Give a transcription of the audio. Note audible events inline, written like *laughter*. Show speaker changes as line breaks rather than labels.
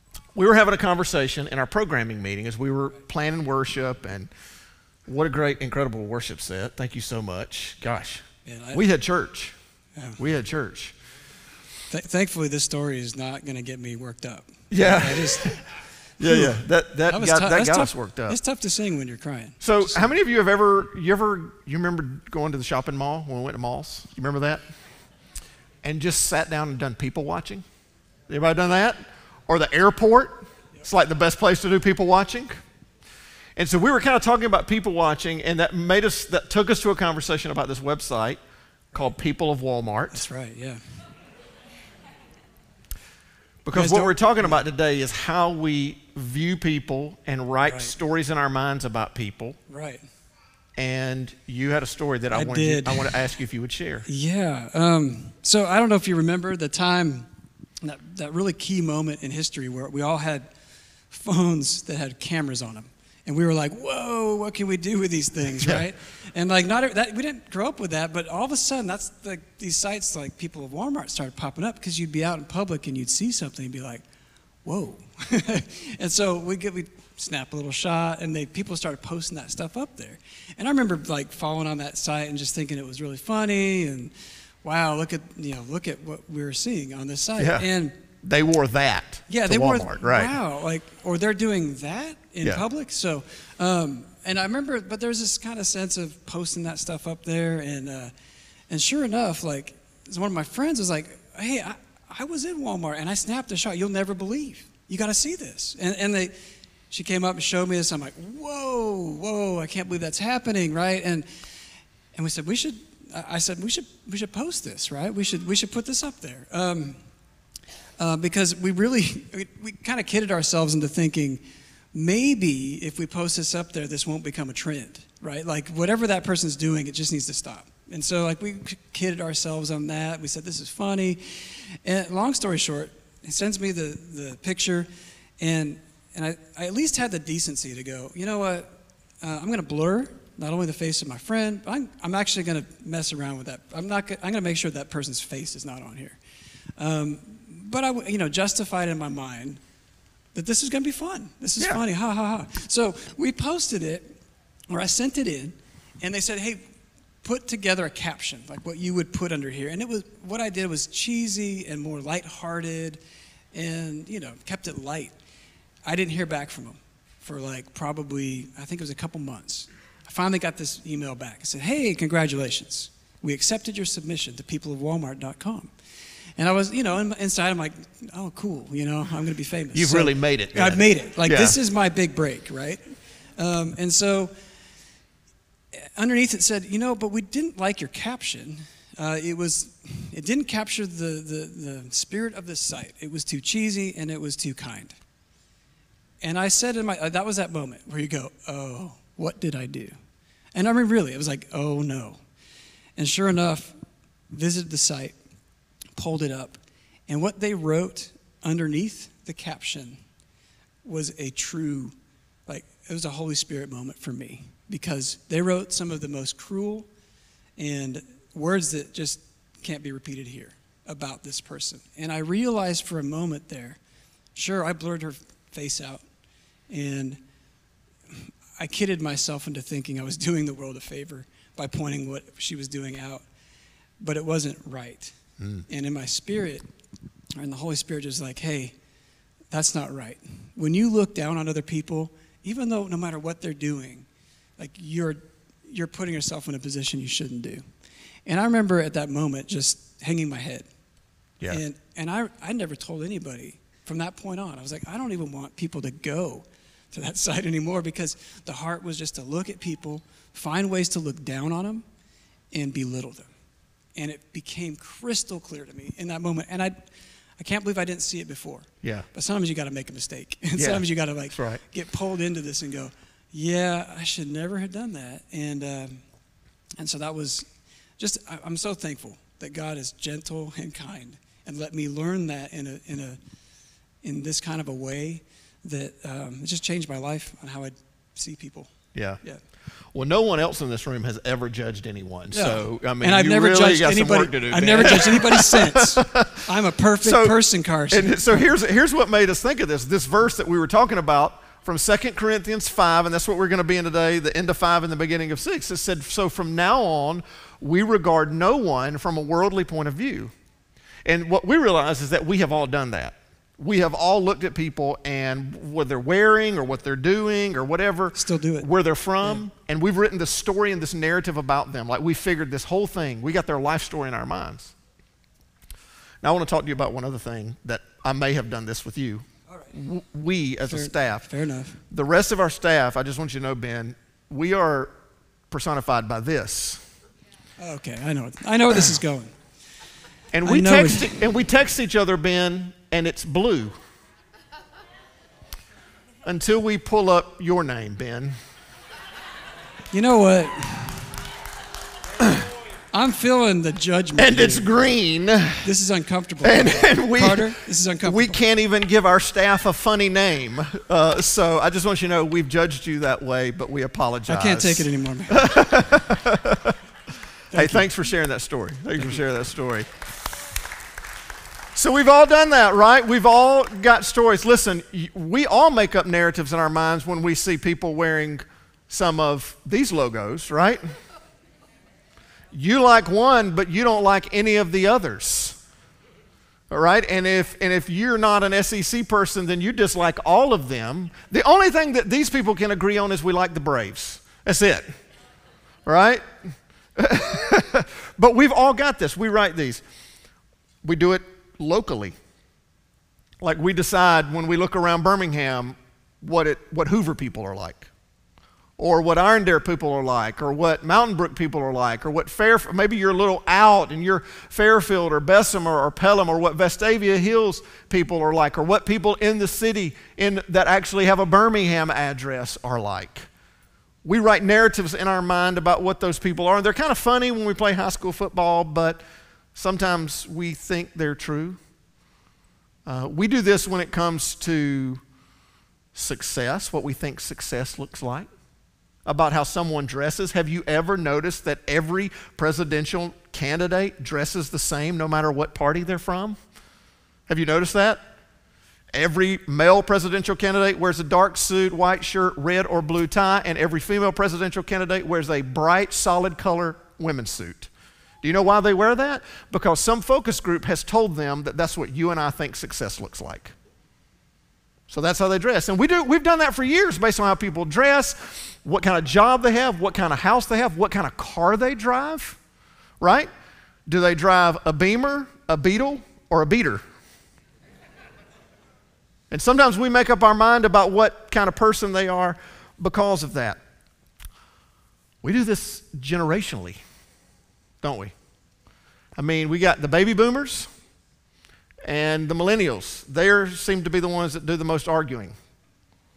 we were having a conversation in our programming meeting as we were planning worship and. What a great, incredible worship set. Thank you so much. Gosh,
Man, I-
we had church.
Yeah.
We had church.
Th- thankfully, this story is not going to get me worked up.
Yeah.
I just, *laughs*
Yeah, yeah. That that,
that
got,
tou-
that got
tough.
us worked up.
It's tough to sing when you're crying.
So, how many of you have ever you ever you remember going to the shopping mall when we went to malls? You remember that? And just sat down and done people watching. Anybody done that? Or the airport? It's like the best place to do people watching. And so we were kind of talking about people watching, and that made us that took us to a conversation about this website called People of Walmart.
That's right, yeah.
Because what we're talking about today is how we view people and write
Right.
stories in our minds about people.
Right.
And you had a story that I,
I
wanted you- I want to ask you if you would share.
Yeah. Um, so I don't know if you remember the time, that, that really key moment in history where we all had phones that had cameras on them. And we were like, whoa, what can we do with these things,
Yeah.
right? And like, not that we didn't grow up with that, but all of a sudden, that's like these sites like people of Walmart started popping up because you'd be out in public and you'd see something and be like, whoa. *laughs* and so we get we snap a little shot, and they people started posting that stuff up there. And I remember like following on that site and just thinking it was really funny and wow, look at you know look at what we were seeing on this site.
Yeah.
And
They wore that.
yeah, they
Walmart, right?
wow, like or they're doing that in
Yeah.
public. So, um, and I remember, but there's this kind of sense of posting that stuff up there, and uh, and sure enough, like one of my friends was like, "Hey, I, I was in Walmart and I snapped a shot. You'll never believe. You got to see this." And and they, she came up and showed me this. I'm like, "Whoa, whoa! I can't believe that's happening!" Right? And and we said we should. I I said we should we should post this, right? We should we should put this up there. Um, uh, because we really we, we kind of kidded ourselves into thinking maybe if we post this up there this won't become a trend right? Like whatever that person's doing it just needs to stop. And so like we kidded ourselves on that. We said this is funny. And long story short he sends me the, the picture and and I, I at least had the decency to go you know what? Uh, i'm going to blur not only the face of my friend but i'm, I'm actually going to mess around with that. I'm not i'm going to make sure that person's face is not on here. Um, but I, you know, justified in my mind that this is going to be fun. This is
Yeah.
funny, ha ha ha. So we posted it, or I sent it in, and they said, "Hey, put together a caption like what you would put under here." And it was what I did was cheesy and more lighthearted, and you know, kept it light. I didn't hear back from them for like probably I think it was a couple months. I finally got this email back. It said, "Hey, congratulations. We accepted your submission to peopleofwalmart.com." And I was, you know, in- inside I'm like, "Oh, cool. You know, I'm going to be famous."
You've really made it,
I've made it. Like
Yeah.
this is my big break, right? Um, and so underneath it said, you know, but we didn't like your caption. Uh, it was, it didn't capture the, the, the spirit of this site. It was too cheesy and it was too kind. And I said in my, uh, that was that moment where you go, oh, what did I do? And I mean, really, it was like, oh no. And sure enough, visited the site, pulled it up, and what they wrote underneath the caption was a true, like, it was a Holy Spirit moment for me because they wrote some of the most cruel and words that just can't be repeated here about this person. And I realized for a moment there, sure, I blurred her face out and I kidded myself into thinking I was *laughs* doing the world a favor by pointing what she was doing out, but it wasn't right. Mm. And in my spirit, and the Holy Spirit just like, hey, that's not right. When you look down on other people, even though no matter what they're doing, like you're you're putting yourself in a position you shouldn't do. And I remember at that moment just hanging my head.
Yeah.
And and I I never told anybody from that point on. I was like, I don't even want people to go to that *laughs* site anymore because the heart was just to look at people, find ways to look down on them, and belittle them. And it became crystal clear to me in that moment. And I, I can't believe I didn't see it before.
Yeah.
But sometimes you got to make a mistake. And *laughs*
Yeah,
sometimes you got to like
right.
get pulled into this and go, yeah, I should never have done that. And um, and so that was just I, I'm so thankful that God is gentle and kind, and let me learn that in a in a in this kind of a way that um, it just changed my life on how I see people.
Yeah.
Yeah.
Well, no one else in this room has ever judged anyone. So, I mean,
and I've
you
never
really
judged anybody.
some work to do.
I've
man.
never judged anybody *laughs* since. I'm a perfect
So-
person, Carson.
And so here's, here's what made us think of this. This verse that we were talking about from 2 Corinthians 5, and that's what we're going to be in today, the end of 5 and the beginning of 6. It said, So from now on, we regard no one from a worldly point of view. And what we realize is that we have all done that. We have all looked at people and what they're wearing or what they're doing or whatever,
Still do it.
where they're from, and we've written this story and this narrative about them. Like we figured this whole thing, we got their life story in our minds. Now, I want to talk to you about one other thing that I may have done this with you.
All right.
We, as a staff,
Fair enough.
the rest of our staff, I just want you to know, Ben, we are personified by this.
Okay, I know. I know where this is going.
And we text and we text each other, Ben, and it's blue. Until we pull up your name, Ben.
You know what? I'm feeling the judgment.
And it's green.
This is uncomfortable.
And, and we,
Carter, this is uncomfortable.
we can't even give our staff a funny name. Uh, so I just want you to know we've judged you that way, but we apologize.
I can't take it anymore. Man. *laughs*
hey, thanks for sharing that story. Thanks for sharing that story. So we've all done that, right? We've all got stories. Listen, we all make up narratives in our minds when we see people wearing some of these logos, right? You like one, but you don't like any of the others. All right? And if and if you're not an SEC person, then you dislike all of them. The only thing that these people can agree on is we like the Braves. That's it. Right? *laughs* but we've all got this. We write these. We do it locally. Like we decide when we look around Birmingham what, it, what Hoover people are like, or what Irondale people are like, or what Mountain Brook people are like, or what Fair, maybe you're a little out and you're Fairfield or Bessemer or Pelham, or what Vestavia Hills people are like, or what people in the city in, that actually have a Birmingham address are like. We write narratives in our mind about what those people are. And they're kind of funny when we play high school football, but sometimes we think they're true. Uh, we do this when it comes to success, what we think success looks like, about how someone dresses. Have you ever noticed that every presidential candidate dresses the same no matter what party they're from? Have you noticed that? Every male presidential candidate wears a dark suit, white shirt, red or blue tie, and every female presidential candidate wears a bright, solid color women's suit. Do you know why they wear that? Because some focus group has told them that that's what you and I think success looks like. So that's how they dress. And we do, we've done that for years based on how people dress, what kind of job they have, what kind of house they have, what kind of car they drive, right? Do they drive a Beamer, a Beetle, or a Beater? And sometimes we make up our mind about what kind of person they are because of that. We do this generationally, don't we? I mean, we got the baby boomers and the millennials. They seem to be the ones that do the most arguing.